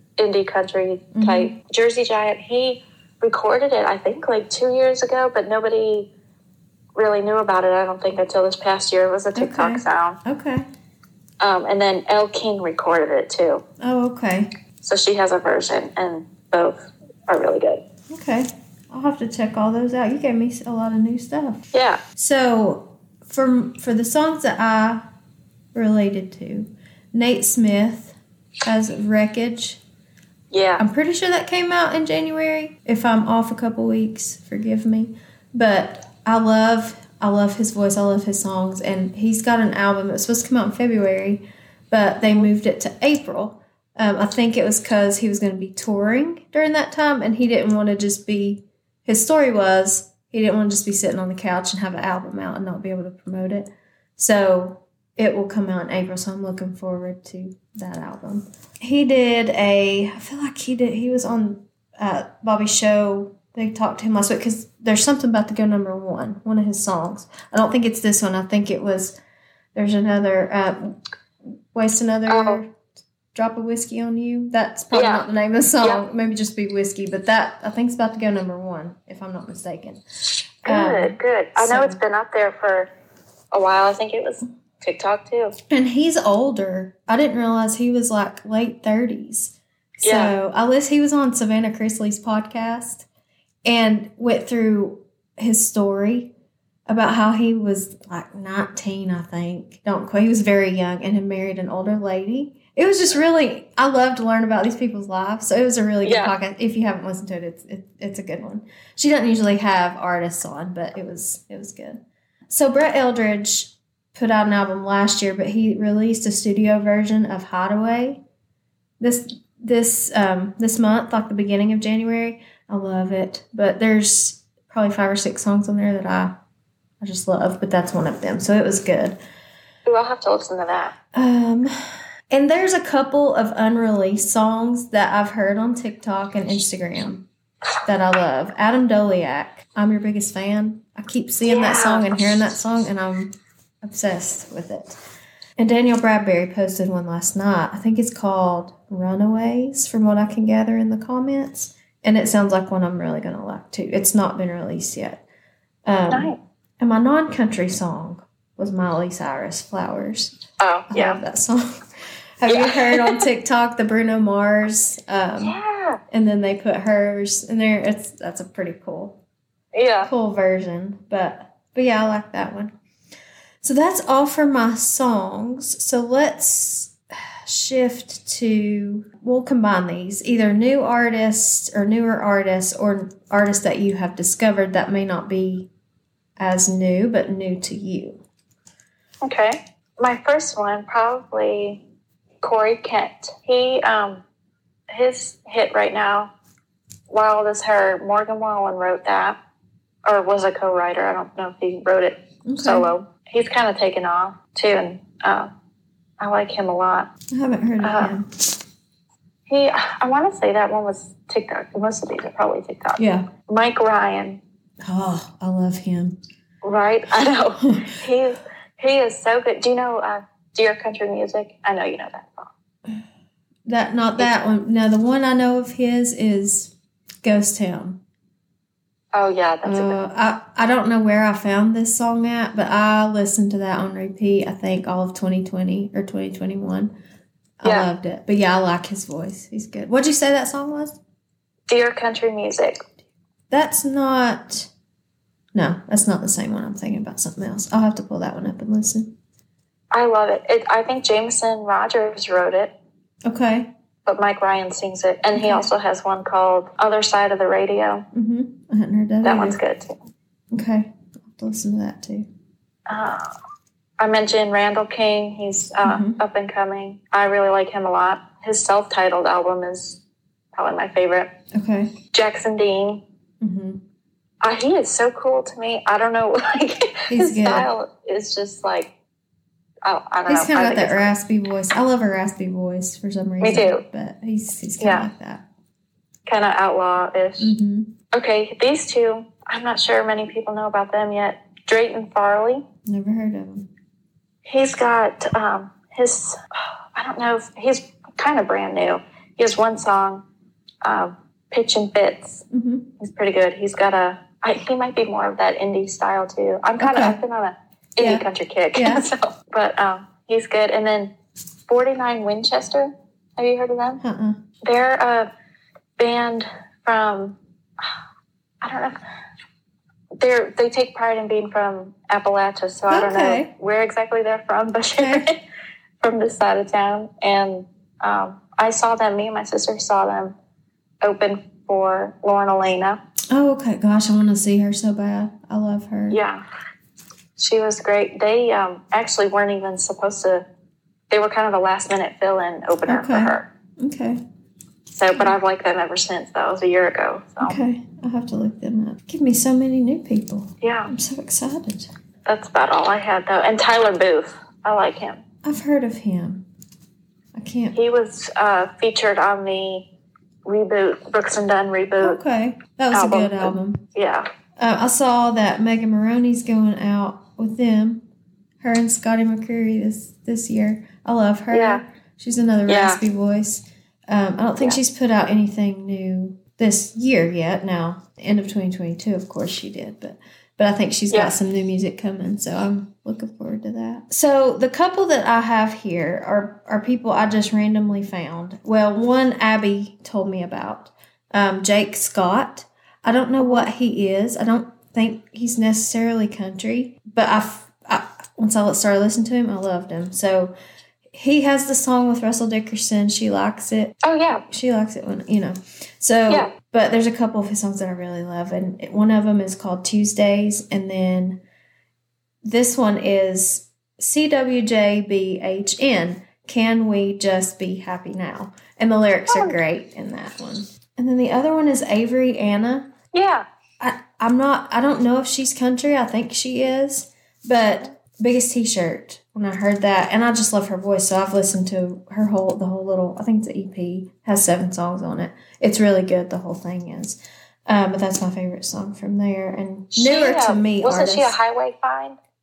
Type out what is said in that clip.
Mm-hmm. indie country type. Jersey Giant. He recorded it, I think, like two years ago, but nobody really knew about it. I don't think until this past year. It was a TikTok Okay. sound, Okay. um, and then El King recorded it too. Oh, okay. So she has a version, and both are really good. Okay. I'll have to check all those out. You gave me a lot of new stuff. Yeah, So, for for the songs that I related to, Nate Smith has "Wreckage." yeah. I'm pretty sure that came out in January. If I'm off a couple weeks, forgive me. But I love I love his voice. I love his songs, and he's got an album that was supposed to come out in February, but they moved it to April. Um, I think it was because he was going to be touring during that time, and he didn't want to just be. His story was he didn't want to just be sitting on the couch and have an album out and not be able to promote it. So it will come out in April, so I'm looking forward to that album. He did a, I feel like he did, he was on uh, Bobby's show. They talked to him last week because there's something about to go number one, one of his songs. I don't think it's this one. I think it was, there's another, uh, Waste Another Oh. Drop of Whiskey on You. That's probably Yeah. not the name of the song. Yeah. Maybe just be Whiskey, but that, I think, is about to go number one, if I'm not mistaken. Um, Good, good. I know so- it's been up there for a while. I think it was TikTok too. And he's older. I didn't realize he was like late thirties. So Yeah. I list he was on Savannah Chrisley's podcast and went through his story about how he was like nineteen, I think. Don't quote. He was very young and had married an older lady. It was just really I love to learn about these people's lives. So it was a really good Yeah. podcast. If you haven't listened to it, it's it, it's a good one. She doesn't usually have artists on, but it was it was good. So Brett Eldridge put out an album last year, but he released a studio version of Hideaway this this um, this month, like the beginning of January. I love it, but there's probably five or six songs on there that I I just love, but that's one of them. So it was good. Ooh, I'll have to listen to that. Um, and there's a couple of unreleased songs that I've heard on TikTok and Instagram that I love. Adam Doliak, I'm your biggest fan. I keep seeing that Yeah. song and hearing that song, and I'm obsessed with it. And Daniel Bradbury posted one last night. I think it's called Runaways, from what I can gather in the comments. And it sounds like one I'm really going to like too. It's not been released yet. Um, Nice. And my non country song was Miley Cyrus Flowers. Oh, I yeah. love that song. Have you Yeah. heard on TikTok the Bruno Mars? Um, Yeah. And then they put hers in there. It's that's a pretty cool, Yeah. cool version. But but yeah, I like that one. So that's all for my songs. So let's shift to we'll combine these either new artists or newer artists or artists that you have discovered that may not be as new but new to you. Okay. My first one probably Corey Kent. He um his hit right now, Wild as Her, Morgan Wallen wrote that. Or was a co writer. I don't know if he wrote it Okay. solo. He's kinda taken off too and uh, I like him a lot. I haven't heard of Uh, him. He, I want to say that one was TikTok. Most of these are probably TikTok. Yeah. Mike Ryan, Oh, I love him. right? I know he's he is so good. Do you know uh, Dear Country Music? I know you know that song. that not that one. Now the one I know of his is Ghost Town. Oh yeah, that's a good. Uh, I I don't know where I found this song at, but I listened to that on repeat. I think all of 2020 or 2021. I Yeah. loved it. But yeah, I like his voice. He's good. What'd you say that song was? Dear Country Music. That's not. No, that's not the same one. I'm thinking about something else. I'll have to pull that one up and listen. I love it. it. I think Jameson Rogers wrote it, Okay. but Mike Ryan sings it, and he Okay. also has one called Other Side of the Radio. Mm-hmm. I hadn't heard that. That either. one's good too. Okay. I'll have to listen to that too. Uh, I mentioned Randall King. He's uh, Mhm. up and coming. I really like him a lot. His self titled album is probably my favorite. Okay. Jackson Dean. Mm-hmm. Uh, he is so cool to me. I don't know. Like, He's his good. style is just like, I, I don't He's know. kind Um, I of got think that raspy voice. I love a raspy voice for some reason. too. But he's he's kind of Yeah. like that. kind of outlaw ish. Mm-hmm. Okay, these two, I'm not sure many people know about them yet. Drayton Farley, Never heard of them. he's got um, his, I don't know, if he's kind of brand new. He has one song, um, Pitch and Fits. Mm-hmm. He's pretty good. He's got a, I, he might be more of that indie style too. I'm kind of, Okay. I've been on a indie Yeah. country kick. Yeah. so, but um, he's good. And then 49 Winchester, have you heard of them? Uh-uh. They're a band from I don't know. They're they take pride in being from Appalachia, so I don't know Okay. where exactly they're from, but they're from this side of town. And um, I saw them. Me and my sister saw them open for Lauren Elena. Oh, okay. Gosh, I want to see her so bad. I love her. Yeah, she was great. They um, actually weren't even supposed to. They were kind of a last minute fill in opener for Okay. her. Okay. So, but I've liked them ever since. That was a year ago. So, Okay. I'll have to look them up. Give me so many new people. yeah. I'm so excited. That's about all I had though. And Tyler Booth, I like him. I've heard of him. I can't. He was uh, featured on the reboot Brooks and Dunn reboot. Okay. That was Album. a good album. Yeah, Uh, I saw that Megan Maroney's going out with them, her and Scotty McCreery this, this year. I love her. Yeah. She's another Yeah. raspy voice. Um, I don't think Yeah. she's put out anything new this year yet. Now, end of 2022, of course she did, but but I think she's Yeah. got some new music coming, so I'm looking forward to that. So the couple that I have here are are people I just randomly found. Well, one Abby told me about um, Jake Scott. I don't know what he is. I don't think he's necessarily country, but I, f- I- once I started listening to him, I loved him. So he has the song with Russell Dickerson. She likes it Oh yeah, she likes it when you know. So, Yeah. but there's a couple of his songs that I really love, and it- one of them is called Tuesdays, and then this one is CWJBHN. Can we just be happy now? And the lyrics are Oh. great in that one. And then the other one is Avery Anna. yeah, I, I'm not. I don't know if she's country. I think she is, but biggest T-shirt. When I heard that, and I just love her voice, so I've listened to her whole the whole little. I think it's an EP has seven songs on it. It's really good. The whole thing is, um, but that's my favorite song from there. And She, newer to uh, me, wasn't artist. she a Highway Find?